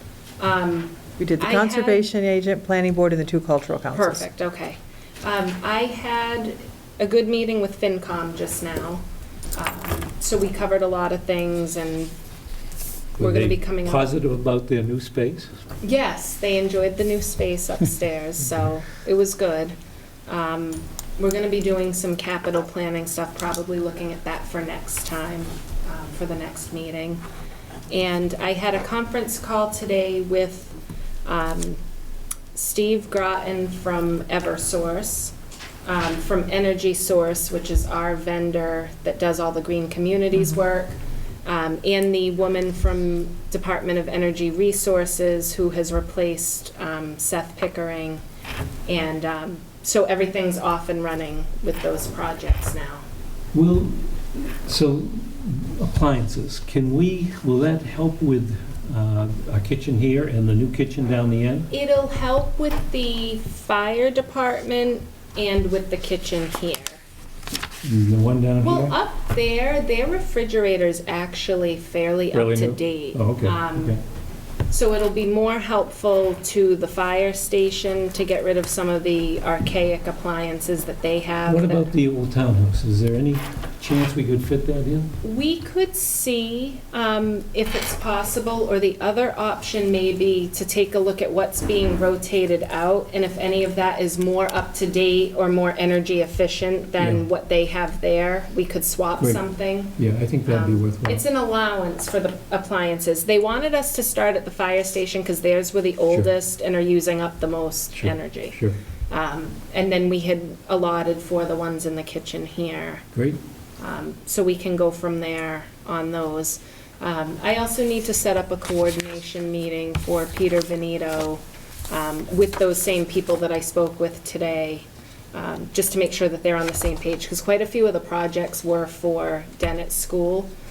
Um, We did the I had- conservation agent, planning board, and the two cultural councils. Perfect, okay. Um, I had a good meeting with FinCom just now, Um, so we covered a lot of things, and we're Were gonna be they coming up. Positive about their new space? Yes, they enjoyed the new space upstairs, so it was good. Um, We're gonna be doing some capital planning stuff, probably looking at that for next time, um, for the next meeting. And I had a conference call today with um, Steve Groton from Eversource, um, from Energy Source, which is our vendor that does all the green communities work, um, and the woman from Department of Energy Resources who has replaced um, Seth Pickering. And um, so everything's off and running with those projects now. Will, so appliances, can we, will that help with uh, our kitchen here and the new kitchen down the end? It'll help with the fire department and with the kitchen here. And The one down here? Well, up there, their refrigerator's actually fairly up Really to new? date. Oh, okay, Um, okay. So it'll be more helpful to the fire station to get rid of some of the archaic appliances that they have. What that- about the old townhouse? Is there any chance we could fit that in? We could see um, if it's possible, or the other option may be to take a look at what's being rotated out, and if any of that is more up-to-date or more energy efficient Yeah. than what they have there, we could swap Right. something. Yeah, I think that'd be Um, worthwhile. It's an allowance for the appliances. They wanted us to start at the fire station because theirs were the oldest and are using up the most Sure, energy. Sure, Um, And then we had allotted for the ones in the kitchen here, great. Um, so we can go from there on those. Um, I also need to set up a coordination meeting for Peter Venito um, with those same people that I spoke with today, um, just to make sure that they're on the same page, because quite a few of the projects were for Dennett School.